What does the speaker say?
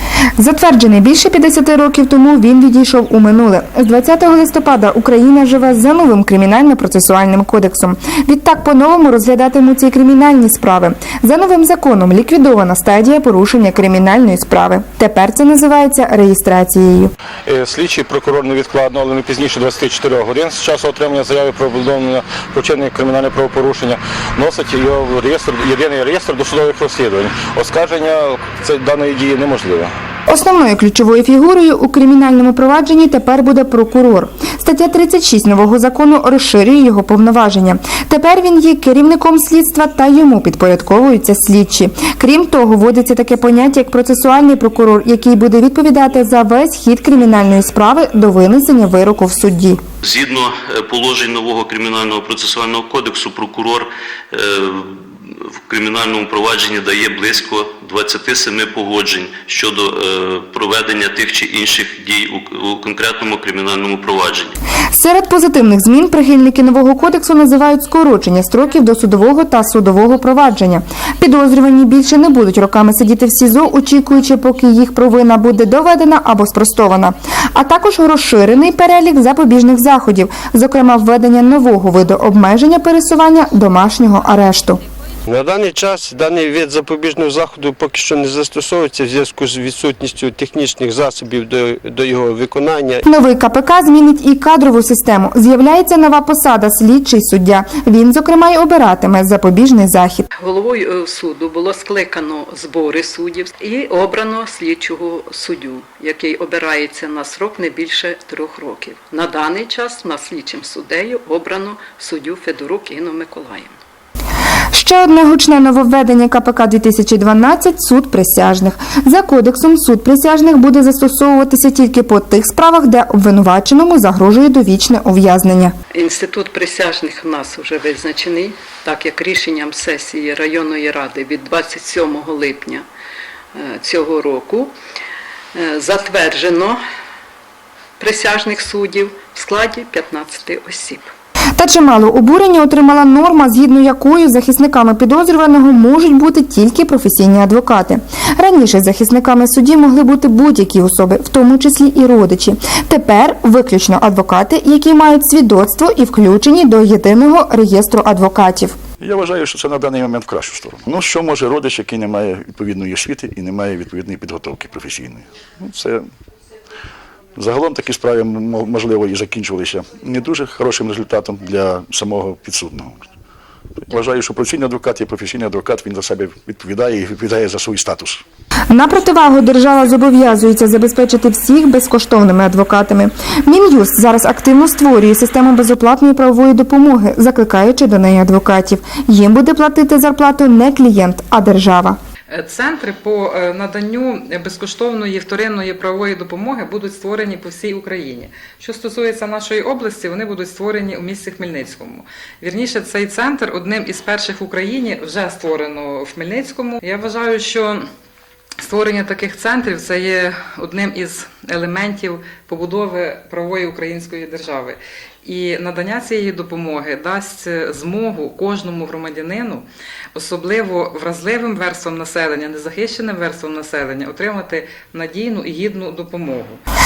Затверджений більше 50 років тому, він відійшов у минуле. З 20 листопада Україна живе за новим кримінально-процесуальним кодексом. Відтак по-новому розглядатимуться і кримінальні справи. За новим законом ліквідована стадія порушення кримінальної справи. Тепер це називається реєстрацією. Е, Слідчий прокурор невідкладно, але не пізніше 24 годин з часу отримання заяви про повідомлення про вчинення кримінальне правопорушення носить його в реєстр єдиний реєстр досудових розслідувань. Оскарження це даної дії неможливе. Основною ключовою фігурою у кримінальному провадженні тепер буде прокурор. Стаття 36 нового закону розширює його повноваження. Тепер він є керівником слідства та йому підпорядковуються слідчі. Крім того, вводиться таке поняття як процесуальний прокурор, який буде відповідати за весь хід кримінальної справи до винесення вироку в суді. Згідно е, положень нового кримінального процесуального кодексу, прокурор е, в кримінальному провадженні дає близько 27 погоджень щодо е, проведення тих чи інших дій у, конкретному кримінальному провадженні. Серед позитивних змін прихильники нового кодексу називають скорочення строків до судового та судового провадження. Підозрювані більше не будуть роками сидіти в СІЗО, очікуючи, поки їх провина буде доведена або спростована. А також розширений перелік запобіжних заходів, зокрема введення нового виду обмеження пересування домашнього арешту. На даний час даний вид запобіжного заходу поки що не застосовується в зв'язку з відсутністю технічних засобів до, до його виконання. Новий КПК змінить і кадрову систему. З'являється нова посада слідчий суддя. Він, зокрема, й обиратиме запобіжний захід. Головою е, суду було скликано збори суддів і обрано слідчого суддю, який обирається на срок не більше трьох років. На даний час на слідчим суддею обрано суддю Федорук Інну Миколаївну. Ще одне гучне нововведення КПК 2012 – суд присяжних. За кодексом суд присяжних буде застосовуватися тільки по тих справах, де обвинуваченому загрожує довічне ув'язнення. Інститут присяжних в нас вже визначений, так як рішенням сесії районної ради від 27 липня е, цього року е, затверджено присяжних суддів в складі 15 осіб. Та чимало обурення отримала норма, згідно якої захисниками підозрюваного можуть бути тільки професійні адвокати. Раніше захисниками судді могли бути будь-які особи, в тому числі і родичі. Тепер виключно адвокати, які мають свідоцтво і включені до єдиного реєстру адвокатів. Я вважаю, що це на даний момент в кращу сторону. Ну що може родич, який не має відповідної освіти і не має відповідної підготовки професійної? Ну, це загалом такі справи можливо і закінчувалися не дуже хорошим результатом для самого підсудного. Вважаю, що професійний адвокат є професійний адвокат, він за себе відповідає і відповідає за свій статус. На противагу держава зобов'язується забезпечити всіх безкоштовними адвокатами. Мін'юст зараз активно створює систему безоплатної правової допомоги, закликаючи до неї адвокатів. Їм буде платити зарплату не клієнт, а держава. Центри по е, наданню безкоштовної вторинної правової допомоги будуть створені по всій Україні. Що стосується нашої області, вони будуть створені у місті Хмельницькому. Вірніше, цей центр одним із перших в Україні вже створено в Хмельницькому. Я вважаю, що створення таких центрів це є одним із елементів побудови правової української держави. І надання цієї допомоги дасть змогу кожному громадянину, особливо вразливим верствам населення, незахищеним верствам населення, отримати надійну і гідну допомогу.